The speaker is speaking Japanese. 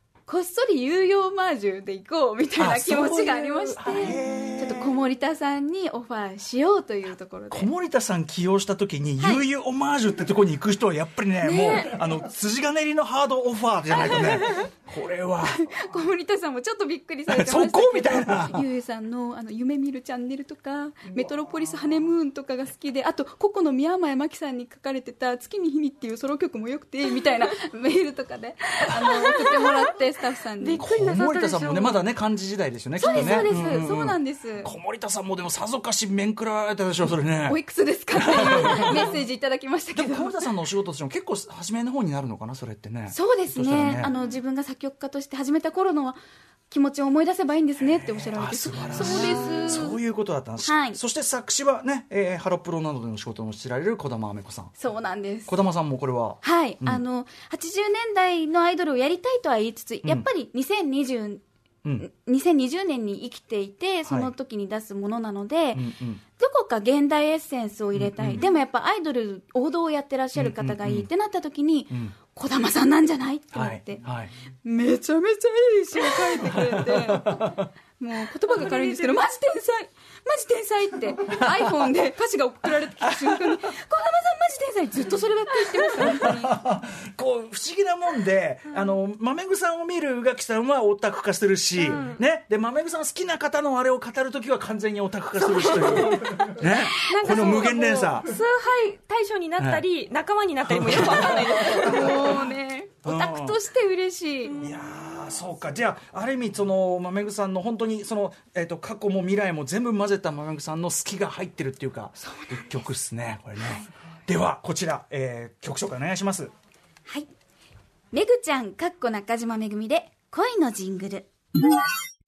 こっそり有用マージュで行こうみたいな気持ちがありましてあそういうちょっと小森田さんにオファーしようというところで小森田さん起用した時に「悠々オマージュ」ってとこに行く人はやっぱりねもうあの筋金入りのハードオファーじゃない とねこれは小森田さんもちょっとびっくりされてましたけどそこみたいなゆうさんのあの夢見るチャンネルとかメトロポリスハネムーンとかが好きであと個々の宮前真紀さんに書かれてた「月に日に」っていうソロ曲もよくてみたい なメールとかであの送ってもらってスタッフさんにびっくり小なさった森で田しさょんもねまだね漢字時代ですよねきっそうとですそうねです、そうなんです小森田さんもでもさぞかし面食らわれたでしょそれねおいくつですかっていうメッセージいただきましたでけもど小森田さんのお仕事としても結構初めの方になるのかなそれってねそうですそしたらねあの自分が作曲家として始めた頃の気持ちを思い出せばいいんですねっておっしゃられあて素そう晴らしそいうですそういうことだったんです、はいそして作詞はね、えーハロプロなどでの仕事も知られる児玉雨子さんそうなんです児玉さんもこれははい、うんあの80年代のアイドルをやりたいとは言いつつ、んやっぱり2020うん2020年に生きていてその時に出すものなので、うんうんどこか現代エッセンスを入れたい、うんうんでもやっぱアイドル王道をやってらっしゃる方がいいってなった時にうん児、玉さんなんじゃないって思はっいて、はいめちゃめちゃいい詩を書いてくれてもう 言葉が軽いんですけどマジ天才マジ天才って iPhone で歌詞が送られてきた瞬間に「児玉さんマジ天才」ずっとそればっかり言ってました本当に。こう不思議なもんで、あの豆具さんを見る宇垣さんはオタク化するし、ね、で豆具さん好きな方のあれを語る時は完全にオタク化するしという、ね、なんかこそのう無限連鎖もう崇拝対象になったり、仲間になったりもよくわかんないですけどもうね、オタクとして嬉しい。いやーそうかじゃあある意味その豆具さんの本当にその、えー、と過去も未来も全部混ぜた豆具さんの好きが入ってるっていうか一曲っすねこれね。ではこちら、えー曲紹介お願いします。はい。めぐちゃん、かっこ中島めぐみで、恋のジングル。